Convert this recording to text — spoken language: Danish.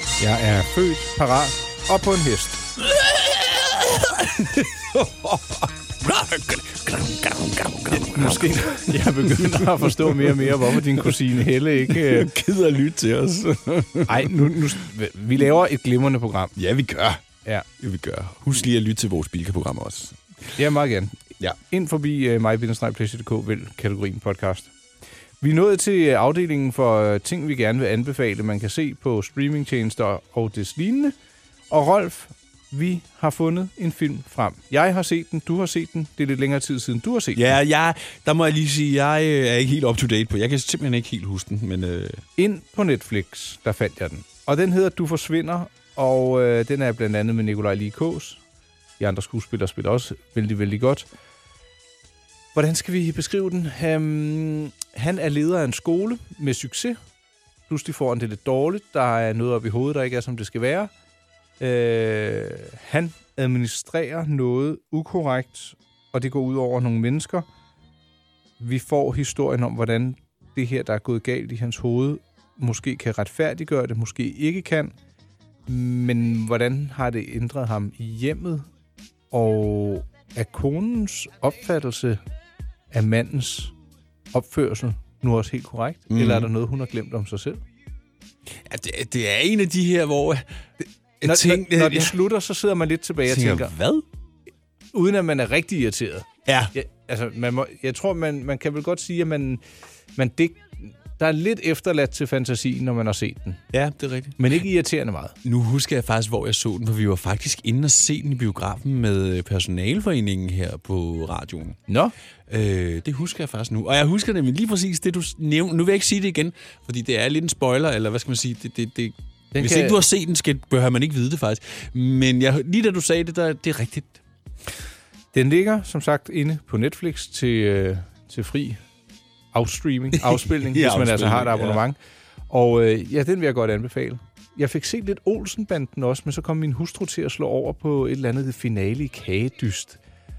Jeg er født, parat og på en hest. Måske jeg begynder at forstå mere og mere, hvorfor din kusine Helle ikke... øh, Gider at lytte til os. Ej, nu, nu, vi laver et glimrende program. ja, vi gør. Ja, Ja, vi gør. Husk lige at lytte til vores bilkaprogram også. jeg er meget gerne. Ja. Ind forbi uh, mig vælg kategorien podcast. Vi er nået til øh, afdelingen for øh, ting, vi gerne vil anbefale, man kan se på streamingtjenester og des lignende. Og Rolf, vi har fundet en film frem. Jeg har set den, du har set den. Det er lidt længere tid siden, du har set den. Ja, jeg, der må jeg lige sige, jeg øh, er ikke helt up to date på. Jeg kan simpelthen ikke helt huske den, men... Øh, Ind på Netflix, der fandt jeg den. Og den hedder Du forsvinder, og øh, den er blandt andet med Nikolaj Likås. De andre skuespillere spiller også vældig, vældig godt. Hvordan skal vi beskrive den? Um, han er leder af en skole med succes. Pludselig får han det lidt dårligt. Der er noget op i hovedet, der ikke er, som det skal være. Øh, han administrerer noget ukorrekt, og det går ud over nogle mennesker. Vi får historien om, hvordan det her, der er gået galt i hans hoved, måske kan retfærdiggøre det, måske ikke kan. Men hvordan har det ændret ham i hjemmet? Og er konens opfattelse af mandens opførsel nu også helt korrekt? Mhm. Mm. Eller er der noget, hun har glemt om sig selv? ja, det, det er en af de her, hvor... øh, Jeg Når, tænk- når, når øh, det slutter, så sidder man lidt tilbage og tænker, tænker, hvad? uden at man er rigtig irriteret. Ja, Ja, altså, man må, jeg tror, man, man kan vel godt sige, at man, man dig, der er lidt efterladt til fantasien, når man har set den. ja, det er rigtigt. Men ikke irriterende meget. Nu husker jeg faktisk, hvor jeg så den, for vi var faktisk inde og se den i biografen med øh, personalforeningen her på radioen. Nå, Øh, det husker jeg faktisk nu. Og jeg husker nemlig lige præcis det, du nævnte. Nu vil jeg ikke sige det igen, fordi det er lidt en spoiler, eller hvad skal man sige? Det, det, det. Den Hvis kan- kan... ikke du har set den, skal, behøver man ikke vide det faktisk. Men jeg, lige da du sagde det, der, det er rigtigt. Den ligger, som sagt, inde på Netflix til, øh, til fri afstreaming, afspilning, ja, hvis man afspilning, altså har et ja. abonnement. Ja. Og øh, ja, den vil jeg godt anbefale. Jeg fik set lidt Olsenbanden også, men så kom min hustru til at slå over på et eller andet finale i Kagedyst.